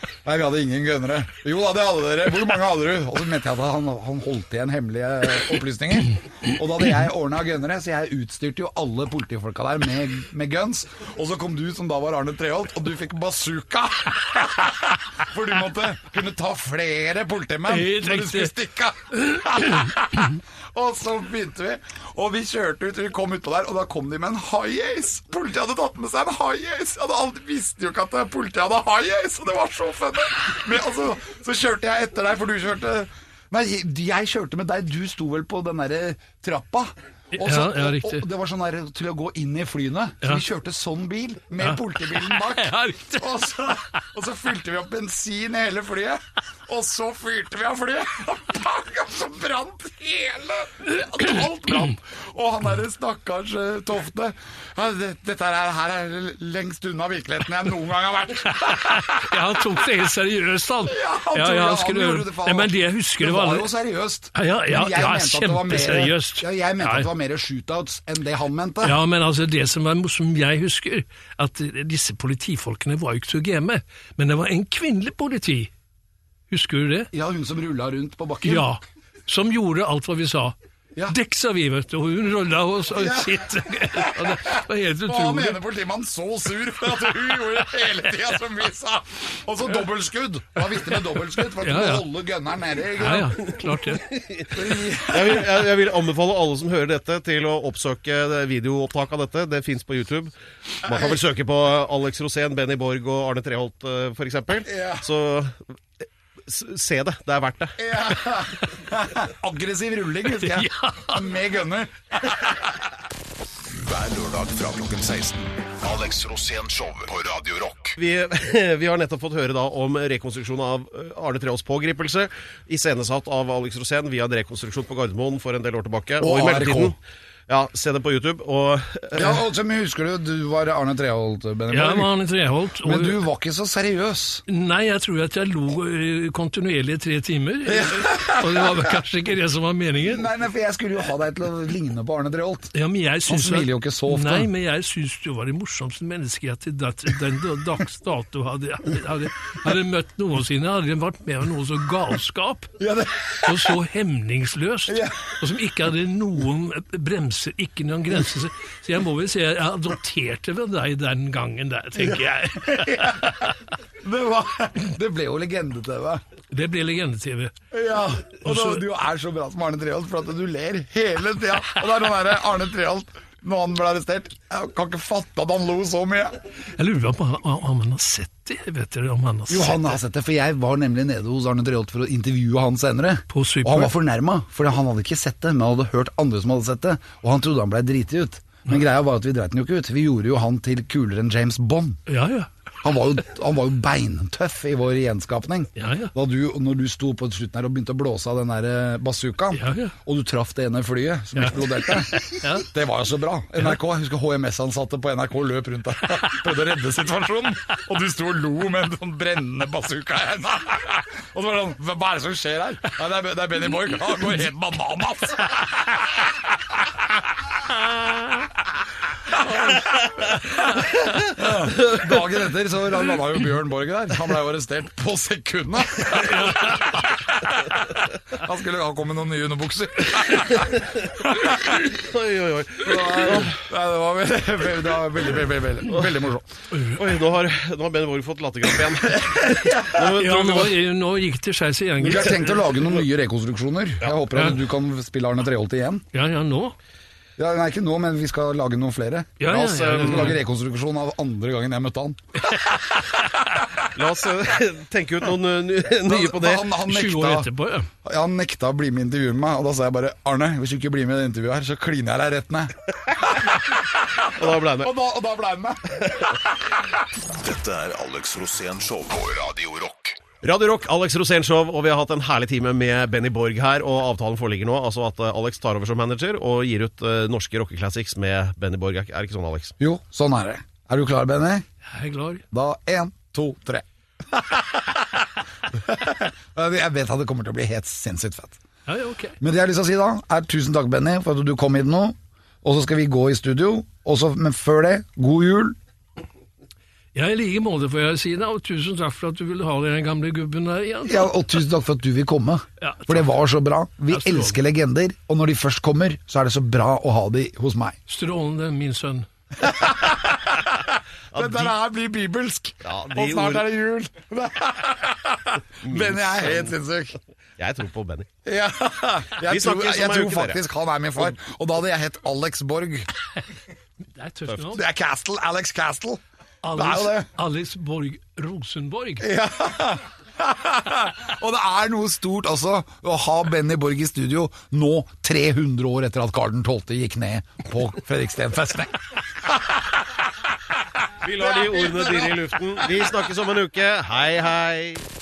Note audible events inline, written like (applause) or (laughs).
Nei, vi hadde ingen gønnere. Jo da, det hadde dere. Hvor mange hadde du? Og så mente jeg at han, han holdt igjen hemmelige opplysninger. Og da hadde jeg ordna gønnere, så jeg utstyrte jo alle politifolka der med, med guns. Og så kom du, som da var Arne Treholt, og du fikk bazooka! For du måtte kunne ta flere politimenn Helt når du skulle riktig. stikke av. (laughs) Og så begynte vi, og vi kjørte ut, vi kom utpå der, og da kom de med en high ace. Politiet hadde tatt med seg en high ace. Jeg hadde aldri, visste jo ikke at politiet hadde high ace, og det var så funny. Men altså, så kjørte jeg etter deg, for du kjørte Nei, jeg kjørte med deg, du sto vel på den derre trappa. Og så, Ja, ja, riktig. Og, og det var sånn der til å gå inn i flyene. Så Ja. vi kjørte sånn bil, med politibilen bak. (laughs) Ja, riktig. Og så, og så fylte vi opp bensin i hele flyet, og så fyrte vi av flyet. (laughs) Og bang, og så brant hele Alt brant. Og han derre stakkars eh, Tofte ja, det, Dette her, her er lengst unna virkeligheten jeg noen gang har (laughs) vært. Ja, han tok det helt seriøst, han. Ja, han tror jeg han gjorde det, for Nei, men det jeg husker, Det det var var jo seriøst. Ja, ja, ja, Men jeg ja, mente at det var mer- kjempeseriøst. Ja, jeg mente at det var mer shootouts enn det han mente. Ja, men altså det som, er, som jeg husker, at disse politifolkene var jo ikke så game, men det var en kvinnelig politi. Husker du det? Ja, hun som rulla rundt på bakken. Ja. Som gjorde alt hva vi sa. Ja. Dekk, sa vi, vet du, og hun rulla og sa (laughs) sitt. Og det var helt Og han utrolig. ene politimannen så sur (laughs) for at hun gjorde det hele tida som vi sa. Og så dobbeltskudd. Det var viktig med dobbeltskudd for å Ja, kunne ja. holde gunneren nede. ikke Ja, sant? ja, klart det. Jeg vil, jeg, jeg vil anbefale alle som hører dette, til å oppsøke det- videoopptak av dette. Det fins på YouTube. Man kan vel søke på Alex Rosén, Benny Borg og Arne Treholt f.eks. Ja. Så eh, s- se det. Det er verdt det. Aggressiv rulling, husker (laughs) jeg. Med gunner. Hver lørdag fra klokken 16. Alex Rosén Show på Radio Rock. Vi, (laughs) vi har nettopp fått høre da om rekonstruksjon av eh, Arne Treholts pågripelse. Iscenesatt av Alex Rosén via en rekonstruksjon på Gardermoen for en del år tilbake. Og i ARK. mellomtiden- Ja, se det på YouTube. Og (laughs) eh, Ja, og som jeg husker du, du var Arne Treholt, Benny Ja, Borg. men Arne Treholt. og- Men du var ikke så seriøs. Nei, jeg tror at jeg lo eh, kontinuerlig i tre timer. Og det var vel kanskje ikke det som var meningen. Nei, nei, for jeg skulle jo ha deg til å ligne på Arne Treholt. Ja, men jeg syns smiler at- jo ikke så ofte. Nei, men jeg syns du var det morsomste mennesket jeg til dat- den da- dags dato hadde, hadde, hadde møtt noensinne. Hadde jeg vært med om noe så galskap og så hemningsløst, og som ikke hadde noen bremser, ikke noen grenser. Så- Så jeg må vel si jeg adopterte vel deg den gangen der, tenker jeg. Det, var, det ble jo legende-TV. Det blir legende-TV. Ja, og Og da, så- du er så bra som Arne Treholt, for at du ler hele tida. Og det er den derre Arne Treholt når han ble arrestert. Jeg kan ikke fatte at han lo så mye. Jeg lurer på om, om han har sett det? Vet dere om han har Jo, sett han har sett det, for jeg var nemlig nede hos Arne Treholt for å intervjue han senere. På Super. Og han var fornærma, for han hadde ikke sett det, men han hadde hørt andre som hadde sett det, og han trodde han blei driti ut. Men greia var at vi dreit den jo ikke ut. Vi gjorde jo han til kulere enn James Bond. Ja, ja. Han var jo, han var jo beintøff i vår gjenskapning. Ja, ja. Da du, når du sto på slutten her og begynte å blåse av den der eh, bazookaen, Ja, ja. og du traff det ene flyet som eksploderte. (laughs) Ja. Det var jo så bra. NRK, jeg husker HMS-ansatte på NRK løp rundt der. (laughs) Prøvde å redde situasjonen, og du sto og lo med en sånn brennende bazooka i hendene. Og så var det sånn, hva hva er det som skjer her? Nei, det er, det er Benny Borg. Han går helt bananas. (laughs) Dagen etter så landa jo Bjørn Borg der. Han ble jo arrestert på sekundet. (laughs) Han skulle ha kommet noen nye underbukser. oi, oi, oi. Nei, det var veldig, (laughs) veldig, veldig, veldig, veldig, veldig morsomt. oi nå har, nå har Ben Borg fått latterkrampe igjen. Nå, ja nå, nå, nå gikk det skeis igjen, Vi har gitt. tenkt å lage noen nye rekonstruksjoner. Jeg håper at Ja. du kan spille Arne Treholt igjen. Ja, ja, nå. Ja, nei, ikke nå, men vi skal lage noen flere. Ja, ja, oss, ja, eh, Vi skal ja, lage rekonstruksjon av andre gangen jeg møtte han. la oss eh, (laughs) tenke ut noen eh, nye- (laughs) nye på det. Han, han, ja. 20 år nekta, etterpå, ja. han nekta å bli med i intervjuet med meg, og da sa jeg bare Arne, hvis du ikke blir med i det intervjuet her, så kliner jeg deg rett ned. Og da ble han med. (laughs) Og da, og da ble han med. Dette er Alex Rosén Show på Radio Rock. Radio Rock, Alex Rosénshow, og vi har hatt en herlig time med Benny Borg her. Og avtalen foreligger nå, altså at eh, Alex tar over som manager og gir ut eh, norske rockeclassics med Benny Borg. Er ikke- er det ikke sånn, Alex? Jo, sånn er det. Er du klar, Benny? Jeg er klar. Da én, to, (laughs) tre. jeg vet at det kommer til å bli helt sinnssykt fett. Ja, ja, ok. Men det jeg har lyst til å si da, er tusen takk, Benny, for at du kom hit nå. Og så skal vi gå i studio. Og så- men før det, god jul. Ja, I like måte, får jeg si deg, og tusen takk for at du ville ha den gamle gubben her igjen. Ja, og tusen takk for at du vil komme. Ja, for det var så bra. Vi Ja, så bra. elsker legender, og når de først kommer, så er det så bra å ha de hos meg. Strålende, min sønn. Dette her blir bibelsk, Ja, de Og snart ord- er det (laughs) jul. Benny er helt sinnssyk. Jeg tror på Benny. Ja. Jeg, Vi tror, snakkes om jeg ei tror uke, dere. faktisk han er min far, og da hadde jeg hett Alex Borg. Det er tøft nå. Det er Castle, Alex Castle. Alex, det er jo det. Alex Borg Rosenborg. (laughs) Og det er noe stort altså å ha Benny Borg i studio nå 300 år etter at Garden 12. gikk ned på Fredriksten festning. Vi lar de ordene dirre i luften. Vi snakkes om en uke. Hei, hei.